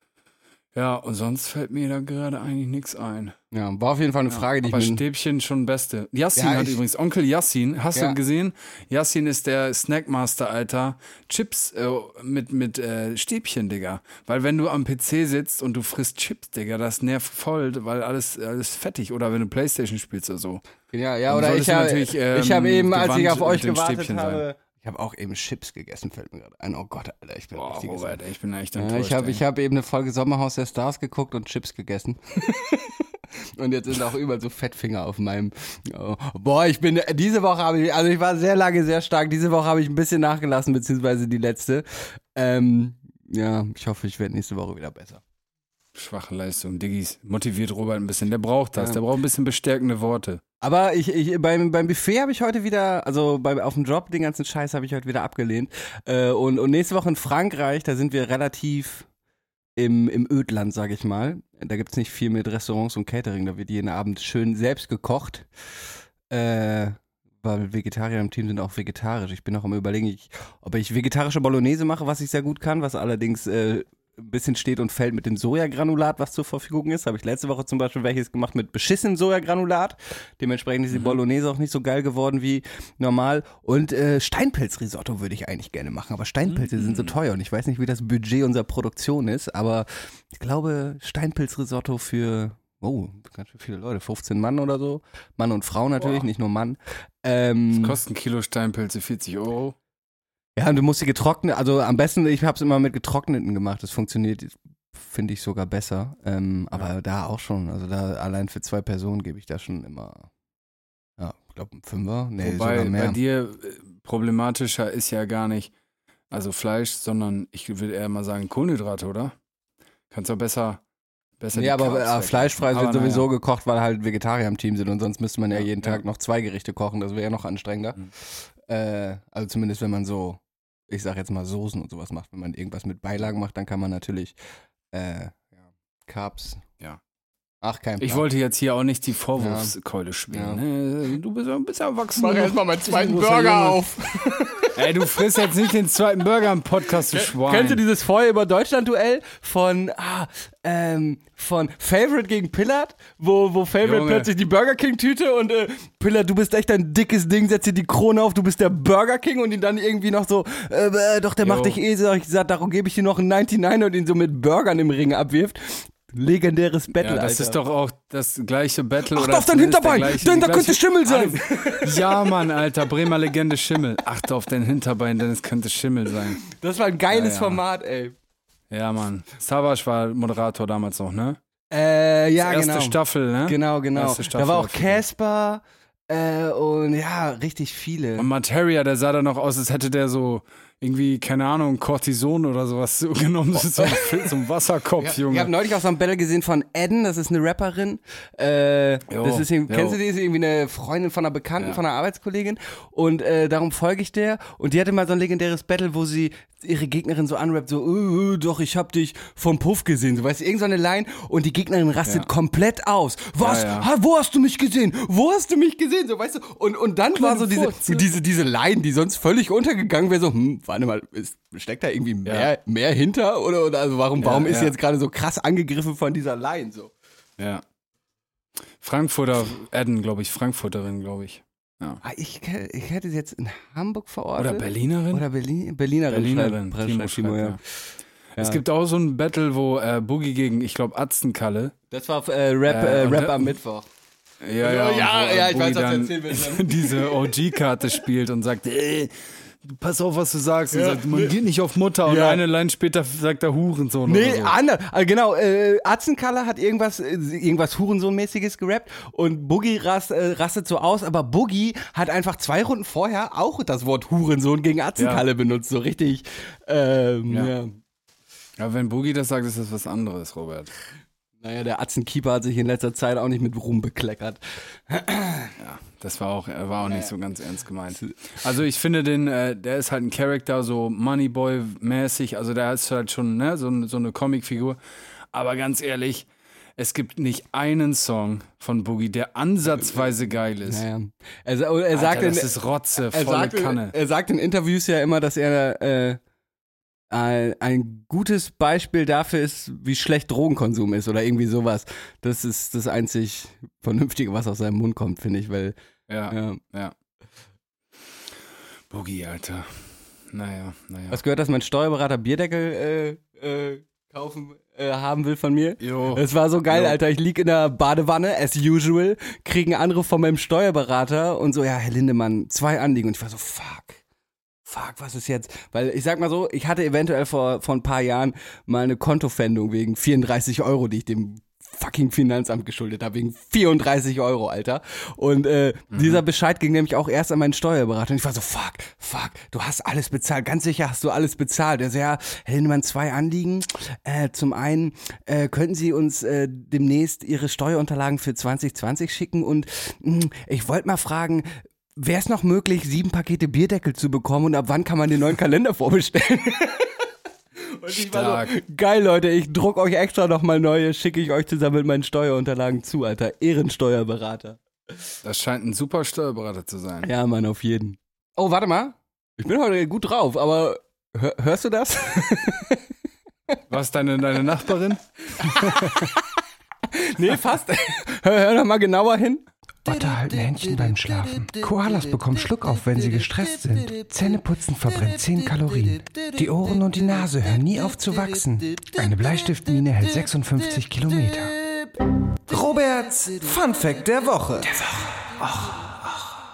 Ja, und sonst fällt mir da gerade eigentlich nichts ein. Ja, war auf jeden Fall eine Ja, Frage, die aber ich mir Stäbchen schon beste. Yassin Ja, hat übrigens, Onkel Yassin, hast Ja. du gesehen? Yassin ist der Snackmaster, Alter. Chips äh, mit, mit äh, Stäbchen, Digga. Weil wenn du am PC sitzt und du frisst Chips, Digga, das nervt voll, weil alles, alles fettig. Oder wenn du Playstation spielst oder so. Ja, ja, oder ich habe ähm, ich hab eben, als ich auf euch gewartet Stäbchen habe, ich habe auch eben Chips gegessen, fällt mir gerade ein. Oh Gott, Alter, ich bin Boah, richtig Robert, ey, ich bin echt ja, enttäuscht. ich habe hab eben eine Folge Sommerhaus der Stars geguckt und Chips gegessen. und jetzt sind auch überall so Fettfinger auf meinem. Oh. Boah, ich bin diese Woche habe ich, also ich war sehr lange sehr stark. Diese Woche habe ich ein bisschen nachgelassen, beziehungsweise die letzte. Ähm, ja, ich hoffe, ich werde nächste Woche wieder besser. Schwache Leistung, Diggis. Motiviert Robert ein bisschen. Der braucht das. Ja. Der braucht ein bisschen bestärkende Worte. Aber ich, ich beim, beim Buffet habe ich heute wieder, also bei, auf dem Job, den ganzen Scheiß habe ich heute wieder abgelehnt. Äh, und, und nächste Woche in Frankreich, da sind wir relativ im, im Ödland, sage ich mal. Da gibt's nicht viel mit Restaurants und Catering, da wird jeden Abend schön selbst gekocht. Äh, weil Vegetarier im Team sind auch vegetarisch. Ich bin noch am überlegen, ich, ob ich vegetarische Bolognese mache, was ich sehr gut kann, was allerdings äh, ein bisschen steht und fällt mit dem Sojagranulat, was zur Verfügung ist. Habe ich letzte Woche zum Beispiel welches gemacht mit beschissenem Sojagranulat. Dementsprechend ist die Bolognese auch nicht so geil geworden wie normal. Und äh, Steinpilzrisotto würde ich eigentlich gerne machen, aber Steinpilze sind so teuer und ich weiß nicht, wie das Budget unserer Produktion ist, aber ich glaube, Steinpilzrisotto für Oh, ganz schön viele Leute, 15 Mann oder so. Mann und Frau natürlich, Boah. nicht nur Mann. Ähm, Kosten Kilo Steinpilze 40 Euro. Ja, und du musst die getrocknet, also am besten, ich habe es immer mit getrockneten gemacht. Das funktioniert, finde ich sogar besser. Ähm, aber da auch schon, also da allein für zwei Personen gebe ich da schon immer, ja, ich glaube ein Fünfer, nee, Wobei sogar mehr. bei dir äh, problematischer ist ja gar nicht, also Fleisch, sondern ich würde eher mal sagen Kohlenhydrate, oder? Kannst du besser, besser Nee, aber äh, fleischfrei Aber wird sowieso gekocht, weil halt Vegetarier im Team sind und sonst müsste man ja, Ja, jeden ja. Tag noch zwei Gerichte kochen, das wäre ja noch anstrengender. Mhm. Äh, also zumindest wenn man so, ich sag jetzt mal Soßen und sowas macht, wenn man irgendwas mit Beilagen macht, dann kann man natürlich äh, ja, Carbs. Ja. Ach, kein Plan. Ich wollte jetzt hier auch nicht die Vorwurfskeule schwingen. Ne? Du bist, bist erwachsen. Mach noch. erstmal meinen zweiten Burger auf. Ey, du frisst jetzt nicht den zweiten Burger im Podcast, du Schwein. Kennst du dieses Vorher über Deutschland-Duell von, ah, ähm, von Favorite gegen Pillard, wo, wo Favorite Junge. plötzlich die Burger King-Tüte und äh, Pillard, du bist echt ein dickes Ding, setz dir die Krone auf, du bist der Burger King und ihn dann irgendwie noch so, äh, äh, doch, der Jo. macht dich eh so, ich sag, darum gebe ich dir noch einen 99 und ihn so mit Burgern im Ring abwirft. Legendäres Battle, ja, das Alter. ist doch auch das gleiche Battle. Oder auf dein Hinterbein, gleiche- denn da könnte Schimmel sein. Ja, Mann, Alter, Bremer Legende Schimmel. Achte auf dein Hinterbein, denn es könnte Schimmel sein. Das war ein geiles Ja. Format, ey. Ja, Mann. Savage war Moderator damals noch, ne? Äh, ja, erste genau. Staffel, ne? Genau, genau. Erste Da Staffel war auch. Casper äh, und ja, richtig viele. Und Materia, der sah da noch aus, als hätte der so irgendwie, keine Ahnung, Cortison oder sowas so genommen. Ein, so ein Wasserkopf, Ich Junge. habe neulich auch so ein Battle gesehen von Eden, das ist eine Rapperin. Äh, Jo, das ist, kennst du die? Ist irgendwie eine Freundin von einer Bekannten, Ja. von einer Arbeitskollegin. Und äh, darum folge ich der. Und die hatte mal so ein legendäres Battle, wo sie ihre Gegnerin so anrappt, so, äh, äh, doch, ich hab dich vom Puff gesehen. So, weißt du, irgend so eine Line. Und die Gegnerin rastet Ja. komplett aus. Was? Ja, ja. Ha, wo hast du mich gesehen? Wo hast du mich gesehen? So, weißt du? Und, und dann war so diese, Furze. diese, diese Line, die sonst völlig untergegangen wäre, so, hm, warte mal, ist, steckt da irgendwie mehr, Ja. mehr hinter? Oder, oder also warum, warum ist ja. sie jetzt gerade so krass angegriffen von dieser Line? So. Ja. Frankfurter, Eden, glaube ich, Frankfurterin, glaube ich. Ah, Ich, ich hätte sie jetzt in Hamburg verortet. Oder Berlinerin? Oder Berlin, Berlinerin. Berlinerin, schreibt- Timo Timo, schreibt, ja. Es gibt auch so ein Battle, wo äh, Boogie gegen, ich glaube, Atzenkalle. Das war äh, Rap, Äh, äh, Rap am Mittwoch. Ja, Ja, ja, äh, ja, ich weiß, was du erzählen willst, diese OG-Karte spielt und sagt, ey, pass auf, was du sagst. Ja, sagt, man ne- geht nicht auf Mutter. Und Ja. eine Line später sagt er Hurensohn Nee, so. anders. Also genau, äh, Atzenkalle hat irgendwas, äh, irgendwas Hurensohn-mäßiges gerappt und Boogie rast, äh, rastet so aus, aber Boogie hat einfach zwei Runden vorher auch das Wort Hurensohn gegen Atzenkalle benutzt, so richtig. Ähm, ja. Ja. Ja, wenn Boogie das sagt, ist das was anderes, Robert. Naja, der Atzenkeeper hat sich in letzter Zeit auch nicht mit Ruhm bekleckert. Ja, das war auch, war auch nicht so ganz ernst gemeint. Also ich finde den, äh, der ist halt ein Charakter, so Moneyboy-mäßig, also der ist halt schon ne, so, so eine Comicfigur. Aber ganz ehrlich, es gibt nicht einen Song von Boogie, der ansatzweise geil ist. Naja. Er, er sagt Alter, in, das ist Rotze, er volle sagt, Kanne. er sagt in Interviews ja immer, dass er äh, ein, ein gutes Beispiel dafür ist, wie schlecht Drogenkonsum ist oder irgendwie sowas. Das ist das einzig Vernünftige, was aus seinem Mund kommt, finde ich, weil Ja, ja. ja. Boogie, Alter. Naja, naja. Was gehört, dass mein Steuerberater Bierdeckel äh, äh, kaufen äh, haben will von mir? Jo. Es war so geil, Jo. Alter. Ich lieg in der Badewanne, as usual, kriege einen Anruf von meinem Steuerberater und so, ja, Herr Lindemann, zwei Anliegen. Und ich war so, fuck. Fuck, was ist jetzt? Weil ich sag mal so, ich hatte eventuell vor, vor ein paar Jahren mal eine Kontofendung wegen 34 Euro, die ich dem fucking Finanzamt geschuldet habe, wegen 34 Euro, Alter. Und äh, dieser Bescheid ging nämlich auch erst an meinen Steuerberater. Und ich war so, fuck, fuck, du hast alles bezahlt. Ganz sicher hast du alles bezahlt. Er so, ja, Herr Lindemann, zwei Anliegen. Äh, zum einen, äh, könnten Sie uns äh, demnächst Ihre Steuerunterlagen für 2020 schicken? Und mh, ich wollte mal fragen, Wäre es noch möglich, sieben Pakete Bierdeckel zu bekommen und ab wann kann man den neuen Kalender vorbestellen? und ich war so, Stark. geil, Leute, ich druck euch extra nochmal neue, schicke ich euch zusammen mit meinen Steuerunterlagen zu, Alter. Ehrensteuerberater. Das scheint ein super Steuerberater zu sein. Ja, Mann, auf jeden. Oh, warte mal. Ich bin heute gut drauf, aber hör, hörst du das? Was, deine, deine Nachbarin? nee, fast. hör, hör doch mal genauer hin. Otter halten Händchen beim Schlafen. Koalas bekommen Schluckauf, wenn sie gestresst sind. Zähneputzen verbrennt 10 Kalorien. Die Ohren und die Nase hören nie auf zu wachsen. Eine Bleistiftmine hält 56 Kilometer. Roberts Fun Fact der Woche.